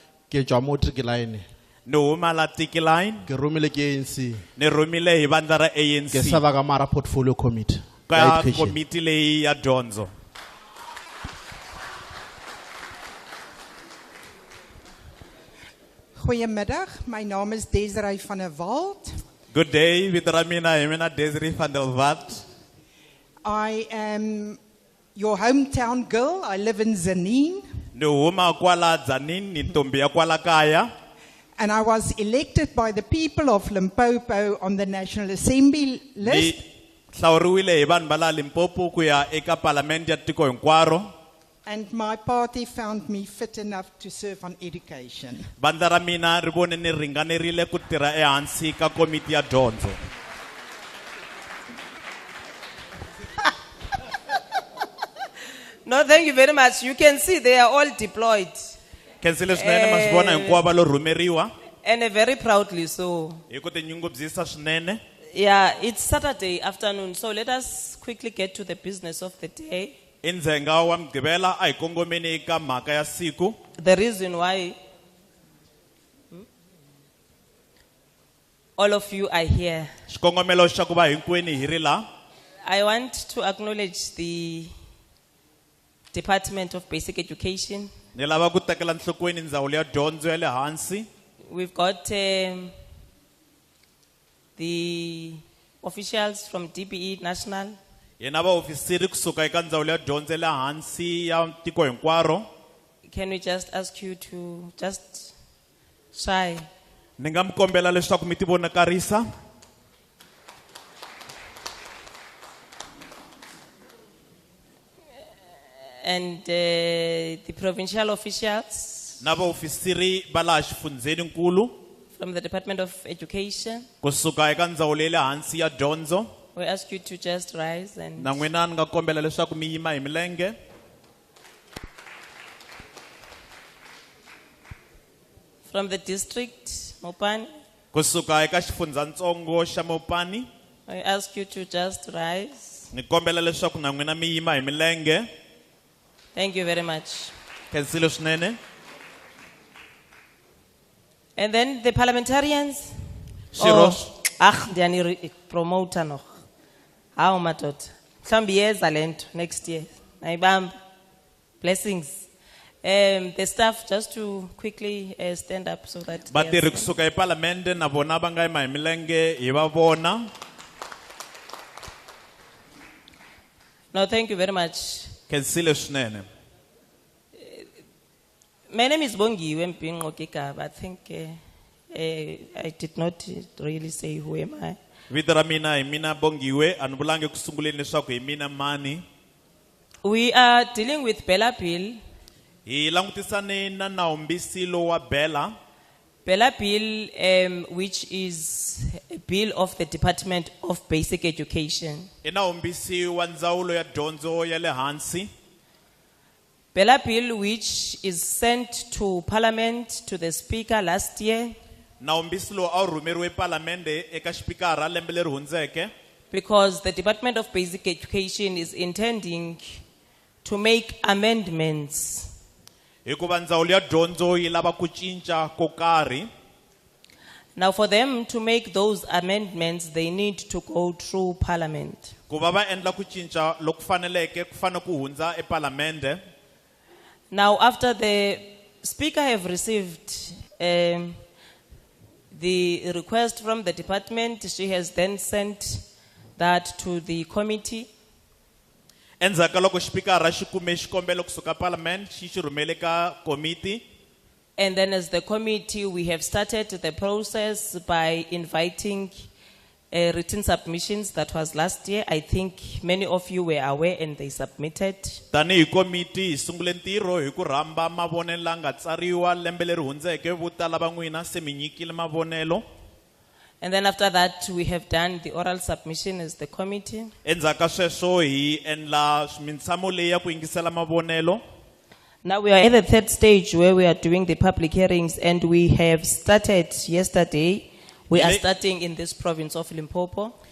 ke tswa mo trick line ni huma la Tiki line, ke romile ke anc ni rhumile hi vandla ra ke ANC serva ka mara portfolio committee ya ka education. komiti leyi ya dyondzo. Goedemiddag, mijn naam is Desiree van der Walt. Good day, vito ra mina hi mina Desiree van der Walt. I am your hometown girl. I live in Zanin. Ni huma kwala Dzanini, ni ntombi ya kwala kaya. And I was elected by the people of Limpopo on the National Assembly Ni list. hlawuriwile hi vanhu va la Limpopo ku ya eka palamende ya tiko hinkwaro. And my party found me fit enough to serve on education. Vandla ra mina ri vone ni ringanerile ku tirha ehansi ka komiti ya dyondzo. No, thank you very much. You can see they are all deployed Khensile swinene ma swi vona hinkwavo va lo rhumeriwa and uh, very proudly so. hi ku tinyungubyisa swinene. Yeah, it's Saturday afternoon, so let us quickly get to the business of the day. i ndzhenga wa mugqivela a hi kongomeni eka mhaka ya siku The reason why Hmm? all of you are here. xikongomelo xa ku va hinkwenu hi ri laha I want to acknowledge the Department of Basic Education. ni lava ku tekela nhlokweni ndzawulo ya dyondzo ya le hansi We've got um, the officials from DBE National. hi na vaofisiri kusuka eka ndzawulo ya dyondzo ya le hansi ya tiko hinkwaro Can we just ask you to just try? ni nga mi kombela leswaku mi tivonakarisa And uh, the provincial officials na vaofisiri va laha xifundzeninkulu from the Department of Education, kusuka eka ndzawulo ya le hansi ya dyondzo we ask you to just rise and na n'wina ni nga kombela leswaku mi yima hi milenge from the district, Mopan, kusuka eka xifundzatsongo xa mopani we ask you to just rise. ni kombela leswaku na n'wina mi yima hi milenge Thank you very much. khensile swinene And then the parliamentarians. Oh. Xirho- ah, ndiyani promoter no. Hawu madoda. Mhlambi yeza lento next year. Nayibamba. Blessings. Um the staff just to quickly uh, stand up so that they are vatirhi seen. kusuka epalamende na vona va nga yima hi milenge hi va vona No, thank you very much. khensile swinene My name is Bongiwe Mpingo Kikaba. I think uh, uh, I did not really say who am I. vito ra mina hi mina bongiwe a ni vulangi ku sunguleni leswaku hi mina mani We are dealing with Bella Bill. hi langutisane na nawumbisi lowu wa bela Bella Bill, um, which is a bill of the Department of Basic Education. i nawumbisi wa ndzawulo ya dyondzo ya le hansi Bella Bill, which is sent to Parliament to the Speaker last year nawumbisi lowu a wu rhumeriwe palamende eka xipikara lembe leri hundzeke because the Department of Basic Education is intending to make amendments hikuva ndzawulo ya dyondzo yi lava ku cinca ko karhi Now, for them to make those amendments, they need to go through Parliament. ku va va endla ku cinca loku faneleke ku fanele ku hundza epalamende Now, after the Speaker have received um, the request from the Department, she has then sent that to the committee. endzhaku ka loko xipikara xi kume xikombelo kusuka palamende xi xi rhumele ka komiti And then, as the committee, we have started the process by inviting uh, written submissions. That was last year. I think many of you were aware and they submitted. tanihi komiti hi sungule ntirho hi ku rhamba mavonelo la nga tsariwa lembe leri hundzeke vo tala va n'wina se mi nyikile mavonelo And then after that, we have done the oral submission as the committee. endzhaku ka sweswo hi endla mintshamo leyi ya ku yingisela mavonelo Now we are at the third stage where we are doing the public hearings and we have started yesterday. We are Ele- starting in this province of Limpopo.